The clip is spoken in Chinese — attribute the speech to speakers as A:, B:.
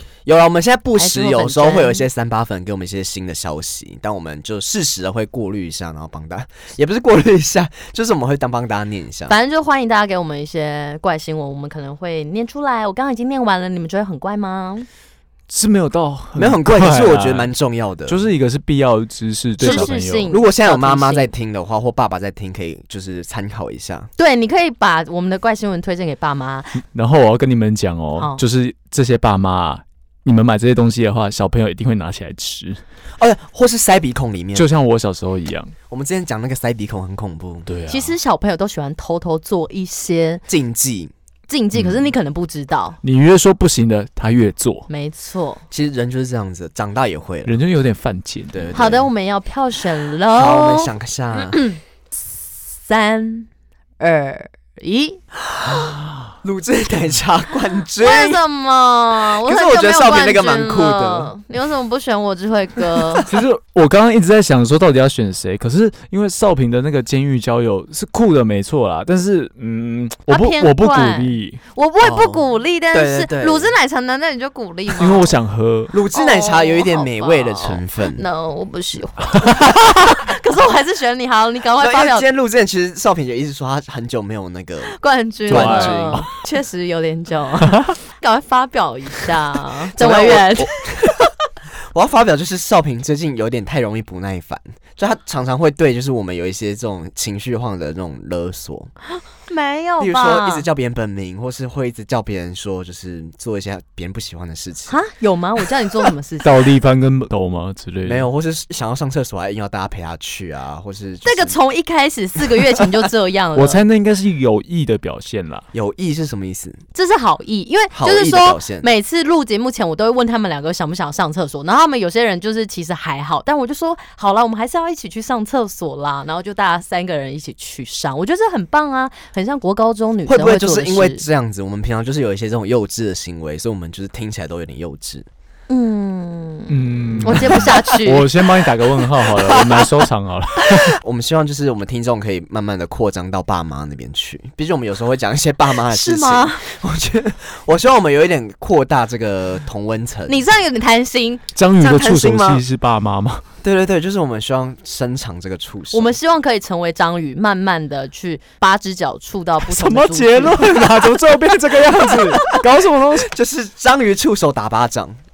A: 有了，我们现在不时
B: 还是我
A: 有
B: 粉
A: 时候
B: 专
A: 会有一些三八粉给我们一些新的消息，但我们就适时的会过滤一下，然后帮大家，也不是过滤一下，就是我们会当帮大家念一下。
B: 反正就欢迎大家给我们一些怪新闻，我们可能会念出来。我刚刚已经念完了，你们觉得很怪吗？
C: 是没有到
A: 没有很贵，可
C: 啊
A: 是我觉得蛮重要的。
C: 就是一个是必要的知识，对
B: 知
C: 小
B: 识
C: 朋
B: 性
C: 友。
A: 如果现在有妈妈在
B: 小
A: 听的话，或爸爸在听，可以就是参考一下。
B: 对，你可以把我们的怪新闻推荐给爸妈。
C: 然后我要跟你们讲哦
B: 好，
C: 就是这些爸妈啊，你们买这些东西的话，小朋友一定会拿起来吃，
A: 哦，或是塞鼻孔里面，
C: 就像我小时候一样。
A: 我们之前讲那个塞鼻孔很恐怖，
C: 对啊，
B: 其实小朋友都喜欢偷偷做一些
A: 禁忌。
B: 禁
C: 嗯
B: 忌，可是你可能不知道。
C: 你越说不行的，他越做，
B: 没错，
A: 其实人就是这样子，长大也会了。
C: 人就有点犯贱。
A: 对，对
B: 好的，我们要票选喽。
A: 好，我们想一下，
B: 三二一，
A: 乳制奶茶冠军。
B: 为什么？
A: 可是
B: 很
A: 我
B: 久
A: 觉得
B: 没有
A: 少平那个
B: 冠军
A: 蛮酷的
B: 了。你为什么不选我智慧哥？
C: 其实我刚刚一直在想说，到底要选谁？可是因为少平的那个监狱交友是酷的，没错啦。但是，嗯，我不
B: 他偏
C: 我不鼓
B: 怪
C: 励，
B: 我我也
A: 哦
B: 不鼓励，但
A: 对
B: 是
A: 对对
B: 乳汁奶茶难道你就鼓励吗？
C: 因为我想喝。
A: 乳制奶茶有一点美味的
B: 哦
A: 成分。
B: ，no，我不喜欢。 可是我还是选你好，你赶快
A: 对
B: 发
A: 因为
B: 表
A: 今天录之前，其实少平也一直说他很久没有那个，
B: 冠军
C: 冠
B: 了，确实有点久， 赶快发表一下，郑
A: 怎么
B: 委
A: 样
B: 员。
A: 我我要发表就是少平最近有点太容易不耐烦，就他常常会对就是我们有一些这种情绪化的那种勒索，
B: 没有
A: 例如说
B: 吧？
A: 一直叫别人本名，或是会一直叫别人说就是做一些别人不喜欢的事情，
B: 哈，有吗？我叫你做什么事情？
C: 倒立翻跟斗 吗之类的？
A: 没有，或是想要上厕所还硬要大家陪他去啊，或是 就
B: 这个
A: 是
B: 从一开始四个月前就这样了，
C: 我猜那应该是有意的表现啦。
A: 有意是什么意思？
B: 这是好意，因为
A: 好
B: 就是
A: 意
B: 说
A: 的表现。
B: 每次录节目前，我都会问他们两个想不想上厕所，然后他们有些人就是其实还好，但我就说好了，我们还是要一起去上厕所啦，然后就大家三个人一起去上，我觉得这很棒啊，很像国高中女
A: 会
B: 生
A: 不会就
B: 做
A: 是
B: 的
A: 因为
B: 事
A: 这样子，我们平常就是有一些这种幼稚的行为，所以我们就是听起来都有点幼稚。
B: 嗯，
C: 嗯，
B: 我接不下去，
C: 我先帮你打个问号好了，我们来收场好了。
A: 我们希望就是我们听众可以慢慢的扩张到爸妈那边去，毕竟我们有时候会讲一些爸妈的事
B: 是
A: 情。
B: 吗？？
A: 我觉得， 我希望我们有一点扩大这个同温层。
B: 你这样有点贪心，
C: 章鱼
A: 这样
C: 的
A: 贪
C: 触手
A: 心吗
C: 戏是爸妈吗？
A: 对对对，就是我们希望伸长这个触手。
B: 我们希望可以成为章鱼，慢慢的去八只脚触到不同
C: 什
B: 的
C: 么
B: 族
C: 结
B: 群
C: 论啊？怎么最后变成这个样子？搞什么东西？
A: 就是章鱼触手打巴掌。